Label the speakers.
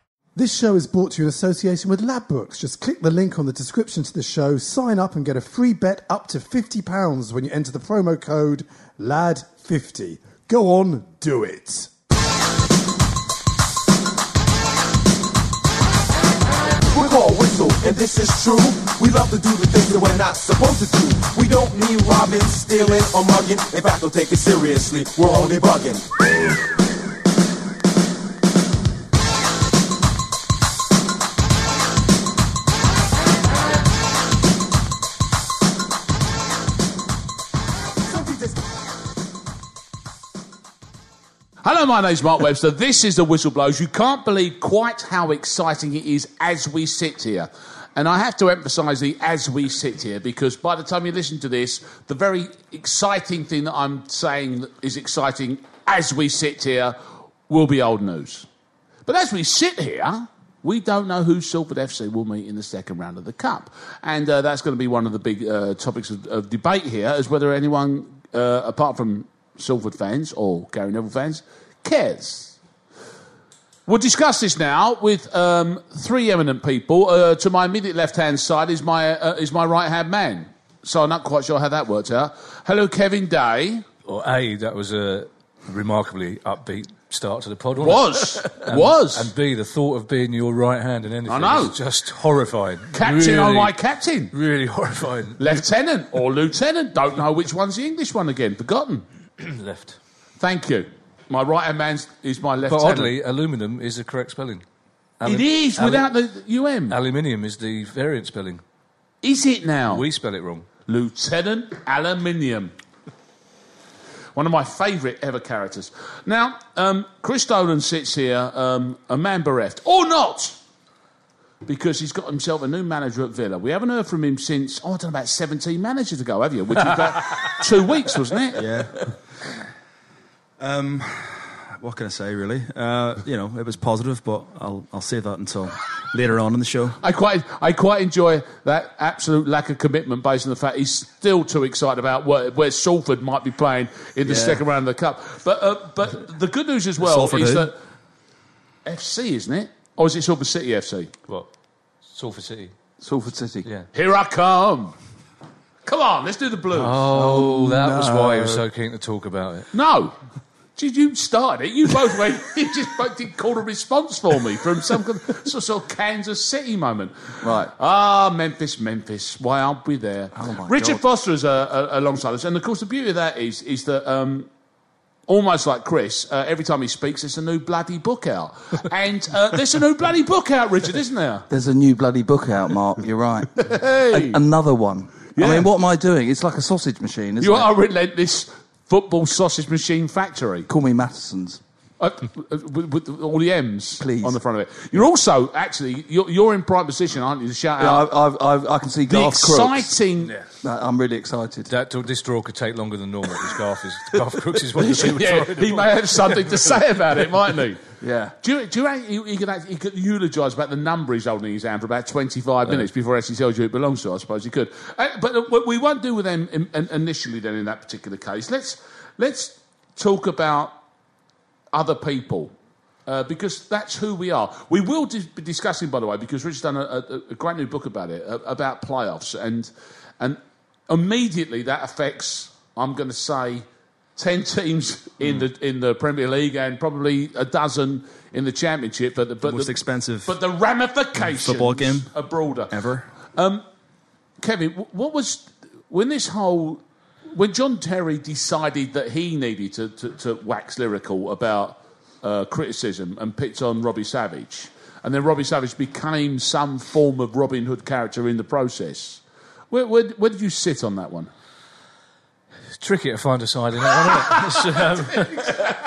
Speaker 1: This show is brought to you in association with Ladbrokes. Just click the link on the description to the show, sign up, and get a free bet up to £50 when you enter the promo code LAD50. Go on, do it.
Speaker 2: And this is true. We love to do the things that we're not supposed to do. We don't need robbing, stealing, or mugging. In fact, don't take it seriously. We're only bugging.
Speaker 3: Hello, my name's Mark Webster. This is the Whistleblowers. You can't believe quite how exciting it is as we sit here. And I have to emphasise the as we sit here because by the time you listen to this, the very exciting thing that I'm saying is exciting as we sit here will be old news. But as we sit here, we don't know who Salford FC will meet in the second round of the Cup. And uh, that's going to be one of the big uh, topics of, of debate here, as whether anyone, uh, apart from Salford fans or Gary Neville fans, cares. We'll discuss this now with um, three eminent people. Uh, to my immediate left-hand side is my uh, is my right-hand man. So I'm not quite sure how that worked out. Hello, Kevin Day.
Speaker 4: Or A, that was a remarkably upbeat start to the pod.
Speaker 3: Was?
Speaker 4: And-
Speaker 3: was
Speaker 4: And B, the thought of being your right hand in anything
Speaker 3: I know.
Speaker 4: is just horrifying.
Speaker 3: captain
Speaker 4: really,
Speaker 3: on my captain.
Speaker 4: Really horrifying.
Speaker 3: Lieutenant or lieutenant. Don't know which one's the English one again. Forgotten.
Speaker 4: Left.
Speaker 3: Thank you. My right hand man is my
Speaker 4: left.
Speaker 3: Hand.
Speaker 4: But oddly, aluminium is the correct spelling.
Speaker 3: it is without the um.
Speaker 4: Aluminium is the variant spelling.
Speaker 3: Is it now?
Speaker 4: We spell it wrong.
Speaker 3: Lieutenant Aluminium. One of my favourite ever characters. Now, um, Chris Dolan sits here, um, a man bereft, or not, because he's got himself a new manager at Villa. We haven't heard from him since, oh, I don't know, about 17 managers ago, have you? Which was about two weeks, wasn't it?
Speaker 5: Yeah. Um, what can I say, really? Uh, you know, it was positive, but I'll, I'll save that until later on in the show.
Speaker 3: I quite, I quite enjoy that absolute lack of commitment based on the fact he's still too excited about where, where Salford might be playing in the
Speaker 5: Yeah.
Speaker 3: second round of the cup. But, uh, but the good news as well
Speaker 5: Salford
Speaker 3: is
Speaker 5: who?
Speaker 3: that FC, isn't it? Or is it Salford City FC?
Speaker 4: What? Salford City.
Speaker 5: Salford City.
Speaker 4: Yeah.
Speaker 3: Here I come. Come on, let's do the blues.
Speaker 4: Oh, that was why he was so keen to talk about it.
Speaker 3: No. Did you start it? You both went. You just both did call a response for me from some kind of, sort sort of Kansas City moment.
Speaker 5: Right.
Speaker 3: Ah, Memphis, Memphis. Why aren't we there?
Speaker 5: Oh, my
Speaker 3: Richard
Speaker 5: God.
Speaker 3: Foster is uh, uh, alongside us, and of course the beauty of that is is that. Um, Almost like Chris, uh, every time he speaks, there's a new bloody book out. And uh, there's a new bloody book out, Richard, isn't there?
Speaker 6: There's a new bloody book out, Mark. You're right.
Speaker 3: Hey!
Speaker 6: A- another one.
Speaker 3: Yeah.
Speaker 6: I mean, what am I doing? It's like a sausage machine, isn't
Speaker 3: You
Speaker 6: it?
Speaker 3: are relentless football sausage machine factory.
Speaker 6: Call me Mattessons.
Speaker 3: Uh, with, with all the M's
Speaker 6: Please.
Speaker 3: on the front of it. You're also actually you're, you're in prime position, aren't you? To shout
Speaker 6: Yeah,
Speaker 3: out
Speaker 6: I, I've, I've, I can see
Speaker 3: the
Speaker 6: Garth Crooks.
Speaker 3: exciting.
Speaker 6: No, I'm really excited.
Speaker 4: That, this draw could take longer than normal because Garth, is, Garth Crooks is one of the people
Speaker 3: Yeah, he
Speaker 4: to-
Speaker 3: may have something to say about it, mightn't he?
Speaker 6: Yeah.
Speaker 3: Do you, do you reckon he, he could, act- he could eulogise about the number he's holding in his hand for about 25 minutes before he actually tells you it belongs to? I suppose he could. Uh, but uh, what we won't do with them in, in, initially. Then in that particular case, let's let's talk about other people. Uh, because that's who we are. We will dis- be discussing, by the way, because Rich's done a, a, a great new book about it, uh, about playoffs, and and immediately that affects. I'm going to say ten teams in the in the Premier League and probably a dozen in the Championship. But the, but
Speaker 5: Most
Speaker 3: the,
Speaker 5: expensive
Speaker 3: but the ramifications
Speaker 5: football game
Speaker 3: are broader.
Speaker 5: ever.
Speaker 3: Kevin, what was when this whole when John Terry decided that he needed to, to, to wax lyrical about uh, criticism and picked on Robbie Savage, and then Robbie Savage became some form of Robin Hood character in the process. Where, where, where did you sit on that one?
Speaker 4: It's tricky to find a side in that, isn't it?